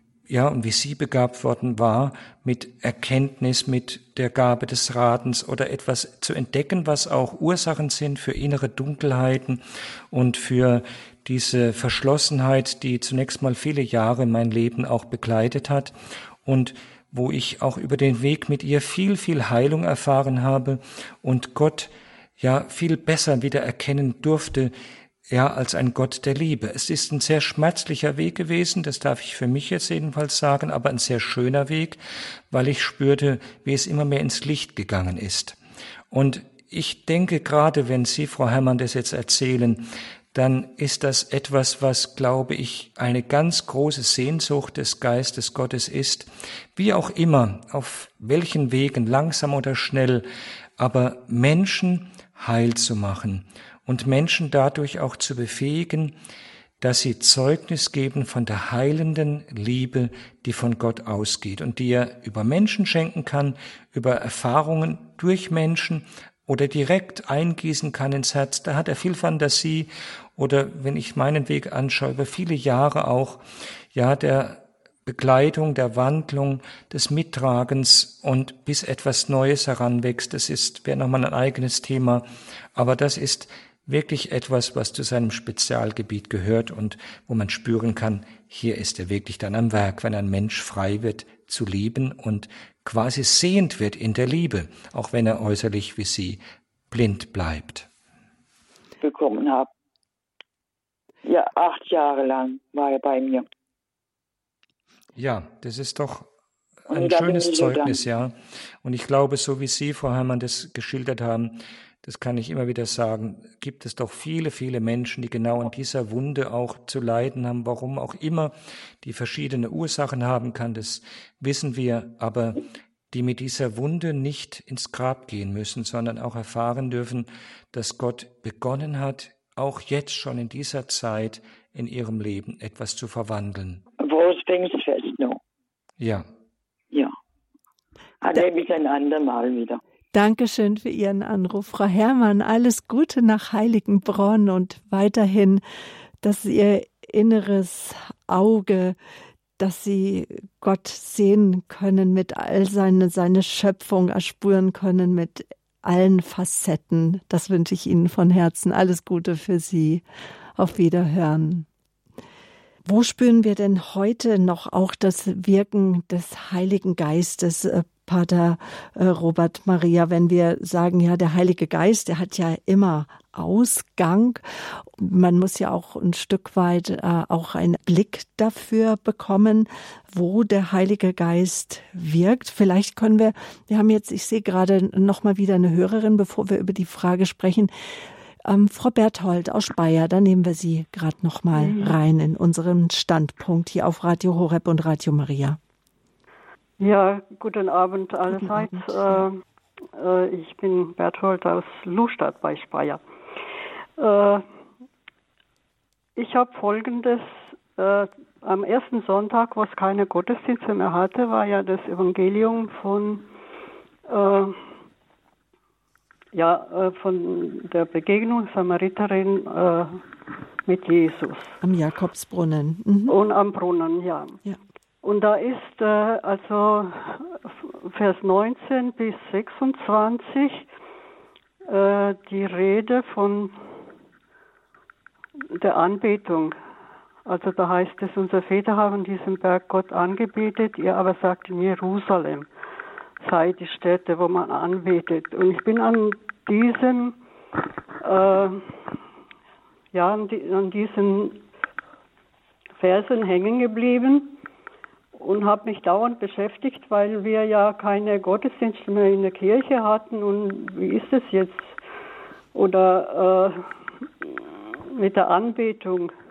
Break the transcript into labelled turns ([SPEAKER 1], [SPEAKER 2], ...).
[SPEAKER 1] ja, und wie sie begabt worden war, mit Erkenntnis, mit der Gabe des Ratens oder etwas zu entdecken, was auch Ursachen sind für innere Dunkelheiten und für diese Verschlossenheit, die zunächst mal viele Jahre mein Leben auch begleitet hat und wo ich auch über den Weg mit ihr viel, viel Heilung erfahren habe und Gott ja viel besser wieder erkennen durfte, ja, als ein Gott der Liebe. Es ist ein sehr schmerzlicher Weg gewesen, das darf ich für mich jetzt jedenfalls sagen, aber ein sehr schöner Weg, weil ich spürte, wie es immer mehr ins Licht gegangen ist. Und ich denke gerade, wenn Sie, Frau Herrmann, das jetzt erzählen, dann ist das etwas, was, glaube ich, eine ganz große Sehnsucht des Geistes Gottes ist, wie auch immer, auf welchen Wegen, langsam oder schnell, aber Menschen heil zu machen und Menschen dadurch auch zu befähigen, dass sie Zeugnis geben von der heilenden Liebe, die von Gott ausgeht und die er über Menschen schenken kann, über Erfahrungen durch Menschen oder direkt eingießen kann ins Herz. Da hat er viel Fantasie oder wenn ich meinen Weg anschaue, über viele Jahre auch, ja, der Begleitung, der Wandlung, des Mittragens und bis etwas Neues heranwächst. Das ist, wäre nochmal ein eigenes Thema. Aber das ist wirklich etwas, was zu seinem Spezialgebiet gehört und wo man spüren kann, hier ist er wirklich dann am Werk, wenn ein Mensch frei wird zu lieben und quasi sehend wird in der Liebe, auch wenn er äußerlich wie sie blind bleibt.
[SPEAKER 2] Bekommen habe. Ja, acht Jahre lang war er bei mir.
[SPEAKER 1] Ja, das ist doch ein schönes Zeugnis, ja. Und ich glaube, so wie Sie, Frau Herrmann, das geschildert haben, das kann ich immer wieder sagen, gibt es doch viele, viele Menschen, die genau an dieser Wunde auch zu leiden haben, warum auch immer die verschiedene Ursachen haben kann, das wissen wir, aber die mit dieser Wunde nicht ins Grab gehen müssen, sondern auch erfahren dürfen, dass Gott begonnen hat, auch jetzt schon in dieser Zeit in ihrem Leben etwas zu verwandeln.
[SPEAKER 2] Wo ist Pfingstfest noch?
[SPEAKER 1] Ja.
[SPEAKER 2] Ja. Erlebe ich ein andermal wieder.
[SPEAKER 3] Dankeschön für Ihren Anruf, Frau Herrmann. Alles Gute nach Heiligenbronn und weiterhin, dass Ihr inneres Auge, dass Sie Gott sehen können mit all seine, seine Schöpfung erspüren können mit allen Facetten. Das wünsche ich Ihnen von Herzen. Alles Gute für Sie. Auf Wiederhören. Wo spüren wir denn heute noch auch das Wirken des Heiligen Geistes? Pater äh, Robert Maria, wenn wir sagen, ja, der Heilige Geist, der hat ja immer Ausgang. Man muss ja auch ein Stück weit äh, auch einen Blick dafür bekommen, wo der Heilige Geist wirkt. Vielleicht können wir, wir haben jetzt, ich sehe gerade noch mal wieder eine Hörerin, bevor wir über die Frage sprechen. Ähm, Frau Berthold aus Speyer, da nehmen wir Sie gerade noch mal mhm. rein in unseren Standpunkt hier auf Radio Horeb und Radio Maria.
[SPEAKER 4] Ja, guten Abend allerseits. Guten Abend. Äh, äh, ich bin Berthold aus Lustadt bei Speyer. Äh, ich habe Folgendes. Äh, am ersten Sonntag, was keine Gottesdienste mehr hatte, war ja das Evangelium von äh, ja, äh, von der Begegnung Samariterin mit Jesus.
[SPEAKER 3] Am Jakobsbrunnen. Mhm.
[SPEAKER 4] Und am Brunnen, ja. ja. Und da ist äh, also Vers 19 bis 26 äh, die Rede von der Anbetung. Also da heißt es, unsere Väter haben diesen Berg Gott angebetet, ihr aber sagt in Jerusalem sei die Stätte, wo man anbetet. Und ich bin an diesem, äh, ja, an, die, an diesen Versen hängen geblieben und habe mich dauernd beschäftigt, weil wir ja keine Gottesdienste mehr in der Kirche hatten. Und wie ist es jetzt? Oder äh, mit der Anbetung,